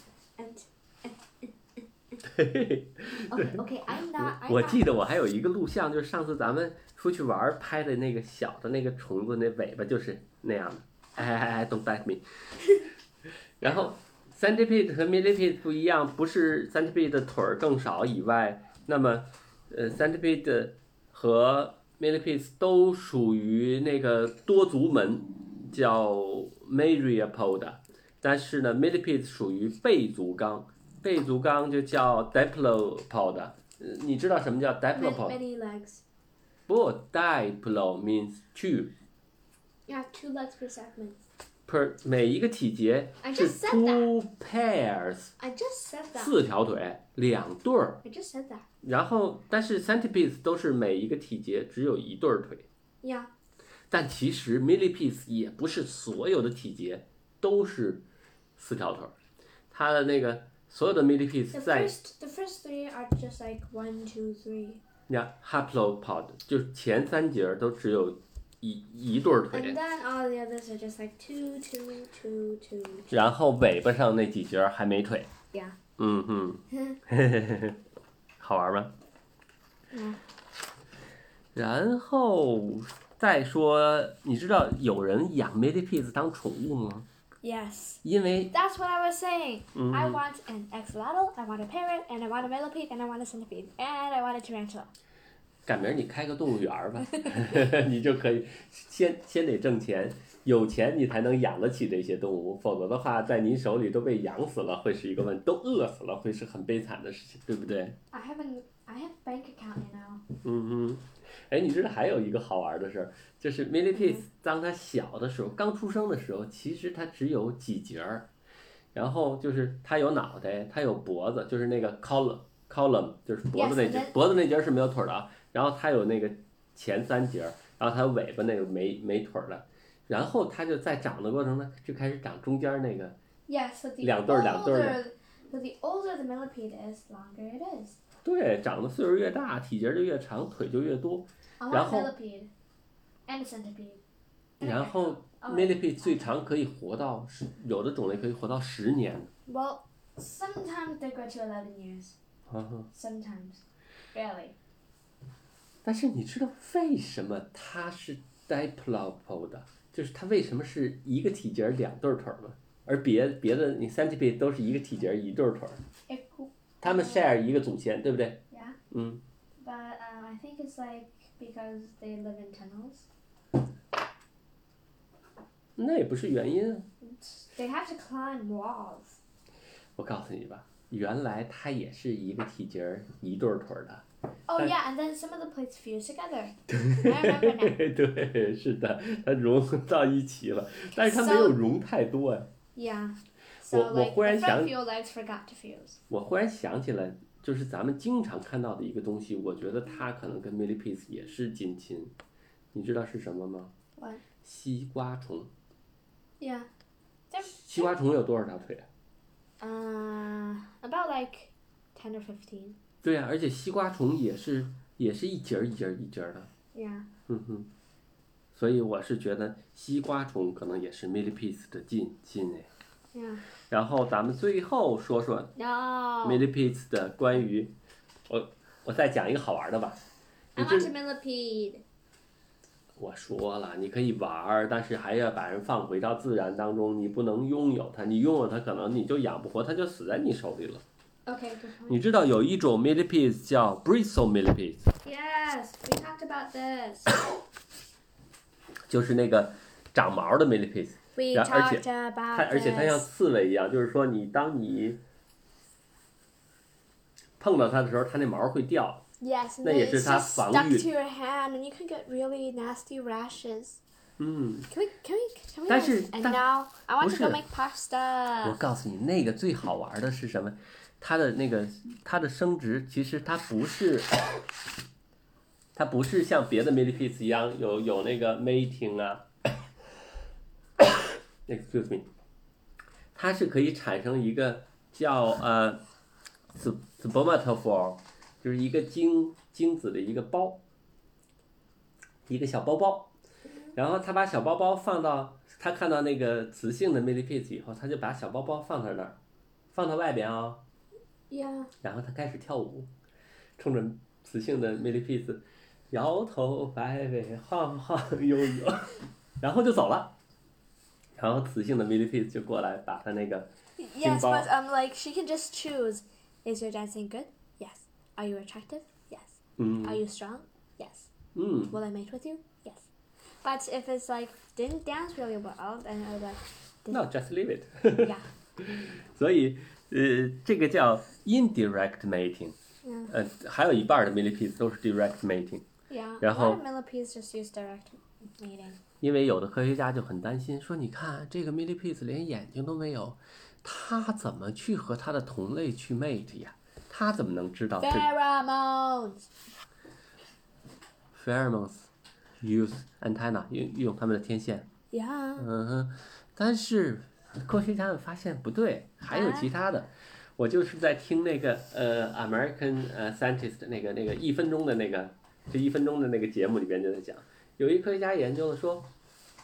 And 嘿嘿嘿 okay, okay, I'm not. I'm 我 not- 记得我还有一个录像，就是上次咱们出去玩儿拍的那个小的那个虫子，那尾巴就是那样的。哎哎哎，don't bite me。然后 centipede 和 millipede 不一样，不是 centipede 的腿儿更少以外，那么呃 centipede 和 millipede 都属于那个多足门，叫 myriapoda。但是呢，millipede 属于背足纲，背足纲就叫 diplopoda。呃你知道什么叫 many, diplopoda？ many legs. 不，diplo means two。 You have two legs per segment. per 每一个体节 I 是 just said two pairs， I just said that. 四条腿，两对儿。 I just said that. 然后，但是 centipedes 都是每一个体节只有一对儿腿。 Yeah. 但其实 millipedes 也不是所有的体节都是四条腿儿，它的那个所有的 millipedes The 在 first, the first three are just like one, two, three, 呀 haplopod，就是前三节儿都只有一一对儿 and 腿， then all the others are just like two, two, two, two. 然后尾巴上那几节儿还没腿。 Yeah. 嗯哼，嘿嘿嘿嘿，好玩吗？嗯。然后再说，你知道有人养 millipedes 当宠物吗？ Yes. 因为 That's what I was saying. I 嗯， want an axolotl, I want a parrot, and I want a millipede, and I want a centipede, and I want a tarantula. 赶明儿你开个动物园儿吧， 你就可以先先得挣钱，有钱你才能养得起这些动物，否则的话，在您手里都被养死了，会是一个问，都饿死了，会是很悲惨的事情，对不对？ I have an I have a bank account, you know. 嗯哼，哎，你知道还有一个好玩的事儿，就是 millipedes 当它小的时候，刚出生的时候，其实它只有几节儿，然后就是它有脑袋，它有脖子，就是那个 column column，就是脖子 Yes, 那节 and，then- 脖子那节儿是没有腿儿的啊，然后它有那个前三节儿，然后它有尾巴那个没没腿儿的，然后它就在长的过程中就开始长中间儿那个， Yeah, so the Leontor, Leontor. older so the older the millipede is, the longer it is. 对，长的岁数越大，体节儿就越长，腿就越多， I want a 然后- millipede. And a centipede. And a 然后 Oh, millipede 最长可以活到十，有的种类可以活到十年。 Well, sometimes they go to eleven years. Sometimes. Really. 但是你知道为什么它是 diplopod，就是它为什么是一个体节儿两对儿腿儿吗？而别别的你 centipede 都是一个体节儿一对儿腿儿， If, 它们 share 一个祖先，对不对？ yeah. 嗯， But um, I think it's like because they live in tunnels. 那也不是原因啊。 It's They have to climb walls. 我告诉你吧，原来它也是一个体节儿一对儿腿儿的。 Oh Uh, yeah, and then some of the plates fuse together. I remember now. 对，是的，它融到一起了，但是它没 So- 有融太多呀。 Yeah. So 我 like 忽然 the 想 front fuel lights forgot to fuse. 我忽然想起来，就是咱们经常看到的一个东西，我觉得它可能跟 millipede 也是近亲，你知道是什么吗？ What? 西瓜虫。 Yeah. They're 西瓜虫有多少条腿啊？ uh about like ten or fifteen. 对啊呀、而且西瓜虫也是也是一节儿一节儿一节儿的， Yeah. 哼哼。所以我是觉得西瓜虫可能也是 millipede 的近亲哎。 Yeah. 然后咱们最后说说 No. millipedes 的关于，我我再讲一个好玩的吧。 I 你 want a 这 millipede. 我说了，你可以玩儿，但是还要把人放回到自然当中，你不能拥有它。你拥有它，可能你就养不活，它就死在你手里了。 Okay, good point. 你知道有一种 millipedes 叫 bristle millipede， Yes, we talked about this. 就是那个长毛的 millipede， We 然后，而且- talked 它 about 而且它像 this. 刺猬一样，就是说你当你碰到它的时候，它那毛会掉， Yes, and 那 then 也 it's 是它 just 防 stuck 御 to your hand, and you can get really nasty rashes. 嗯， Can we? Can we? Can we? 但 like- 是 and 但 now I want to go 不是。 make 我 pasta. 告诉你，那个最好玩的是什么？它的那个它的生殖其实它不是，它不是像别的 millipedes 一样有有那个 mating 啊。Excuse me，它是可以产生一个叫呃 sp- spermatophore，就是一个精精子的一个包，一个小包包。然后他把小包包放到他看到那个雌性的 millipede 以后，他就把小包包放在那儿，放到外边啊、 Yeah. 然后他开始跳舞，冲着雌性的 millipede 摇头摆尾，晃晃悠悠，然后就走了。然后雌性的 millipede 就过来把他那个 Yes, Kimball. but um, like she can just choose. Is your dancing good? Yes. Are you attractive? Yes. 嗯 Are you strong? Yes. 嗯 Will I mate with you? Yes. But if it's like didn't dance really well, then I would like ，no just leave it 。 yeah. 所以呃，这个叫 indirect mating，嗯呃，还有一半儿的 millipede 都是 direct mating。 Yeah. Yeah, a lot how- of millipedes just use direct mating. 因为有的科学家就很担心，说你看这个 millipede 连眼睛都没有，它怎么去和它的同类去 mate 呀？它怎么能知道这个 Pheromones. pheromones use antenna 运运用它们的天线？ Yeah. 嗯哼，但是科学家们发现不对，还有其他的。我就是在听那个呃 American 呃 Scientist 那个那个一分钟的那个这一分钟的那个节目里边就在讲，有一科学家研究了说，